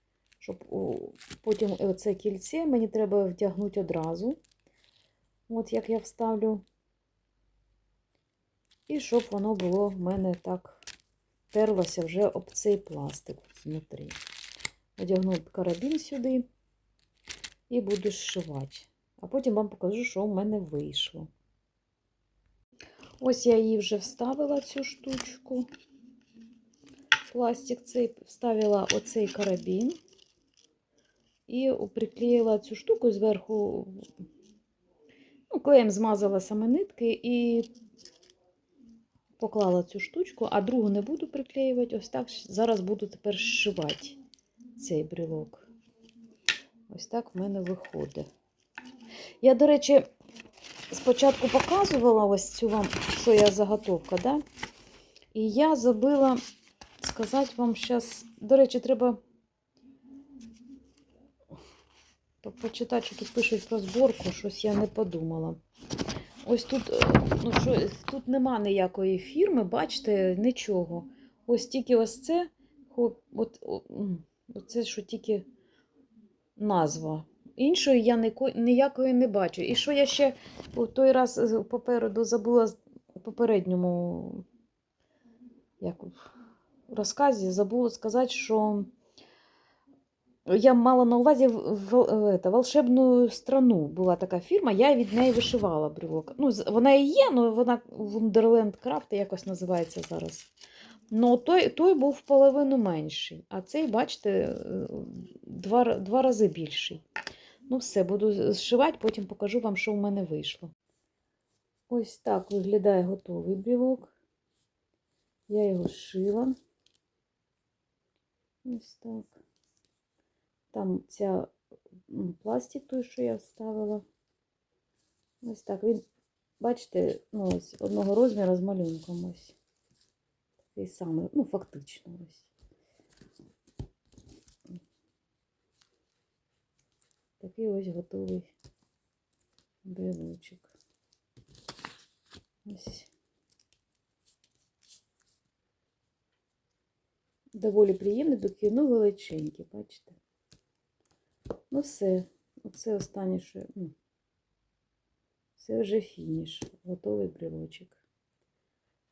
Щоб потім оце кільце мені треба вдягнути одразу. От як я вставлю. І щоб воно було в мене так терлося вже об цей пластик знутрі. Одягну карабін сюди і буду зшивати. А потім вам покажу, що в мене вийшло. Ось я її вже вставила цю штучку. Пластик цей вставила оцей карабін і приклеїла цю штуку зверху. Ну, клеєм змазала саме нитки і поклала цю штучку, а другу не буду приклеювати. Ось так зараз буду тепер зшивати цей брелок. Ось так в мене виходить. Я, до речі, спочатку показувала ось цю вам, що я заготовка, да? І я забула сказати вам зараз. До речі, треба почитати, що тут пишуть про зборку, щось я не подумала. Ось тут, е, ну що, тут нема ніякої фірми, бачите, нічого. Ось тільки ось це, от, оце, що тільки назва. Іншої я ніякої не бачу. І що я ще у той раз е, попереду забула попередньому як, розказі, забула сказати, що я мала на увазі это, волшебну страну. Була така фірма, я від неї вишивала брелок. Ну, вона і є, але вона Wonderland Craft якось називається зараз. Ну, той, той був в половину менший, а цей, бачите, е, два, два рази більший. Ну, все, буду зшивати, потім покажу вам, що в мене вийшло. Ось так виглядає готовий брілок. Я його зшила. Ось так. Там ця пластик той, що я вставила. Ось так. Він, бачите, ну, ось одного розміру з малюнком ось. Такий самий, ну, фактично ось. Такий ось готовий брелочок. Ось. Доволі приємний, до ну величенькі, бачите. Ну все, оце останнє, що. Ну, це вже фініш, готовий брілочок.